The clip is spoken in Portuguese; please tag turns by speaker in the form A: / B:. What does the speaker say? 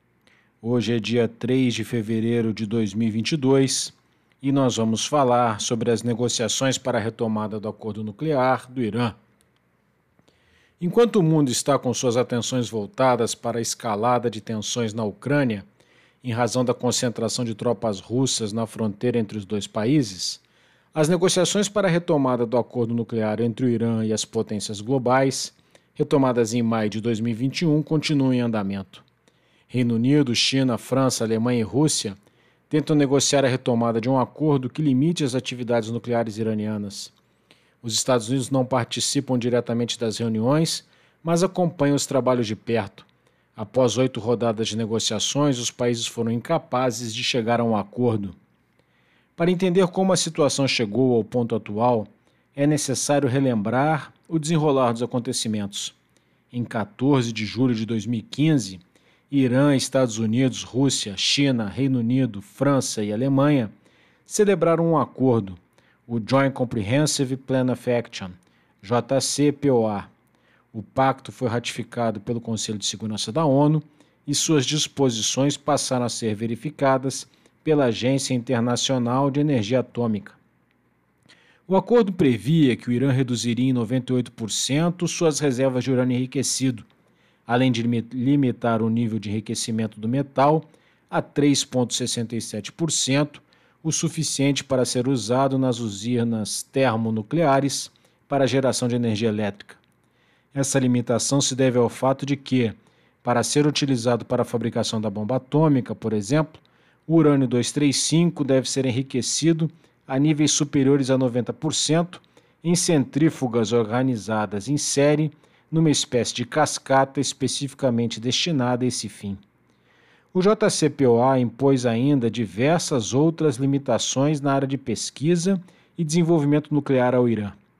A: Hoje é dia 3 de fevereiro de 2022 e nós vamos falar sobre as negociações para a retomada do acordo nuclear do Irã. Enquanto o mundo está com suas atenções voltadas para a escalada de tensões na Ucrânia, em razão da concentração de tropas russas na fronteira entre os dois países, as negociações para a retomada do acordo nuclear entre o Irã e as potências globais retomadas em maio de 2021, continuam em andamento. Reino Unido, China, França, Alemanha e Rússia tentam negociar a retomada de um acordo que limite as atividades nucleares iranianas. Os Estados Unidos não participam diretamente das reuniões, mas acompanham os trabalhos de perto. Após oito rodadas de negociações, os países foram incapazes de chegar a um acordo. Para entender como a situação chegou ao ponto atual, é necessário relembrar o desenrolar dos acontecimentos. Em 14 de julho de 2015, Irã, Estados Unidos, Rússia, China, Reino Unido, França e Alemanha celebraram um acordo, o Joint Comprehensive Plan of Action, JCPOA. O pacto foi ratificado pelo Conselho de Segurança da ONU e suas disposições passaram a ser verificadas pela Agência Internacional de Energia Atômica. O acordo previa que o Irã reduziria em 98% suas reservas de urânio enriquecido, além de limitar o nível de enriquecimento do metal a 3,67%, o suficiente para ser usado nas usinas termonucleares para geração de energia elétrica. Essa limitação se deve ao fato de que, para ser utilizado para a fabricação da bomba atômica, por exemplo, o urânio 235 deve ser enriquecido a níveis superiores a 90% em centrífugas organizadas em série numa espécie de cascata especificamente destinada a esse fim. O JCPOA impôs ainda diversas outras limitações na área de pesquisa e desenvolvimento nuclear ao Irã.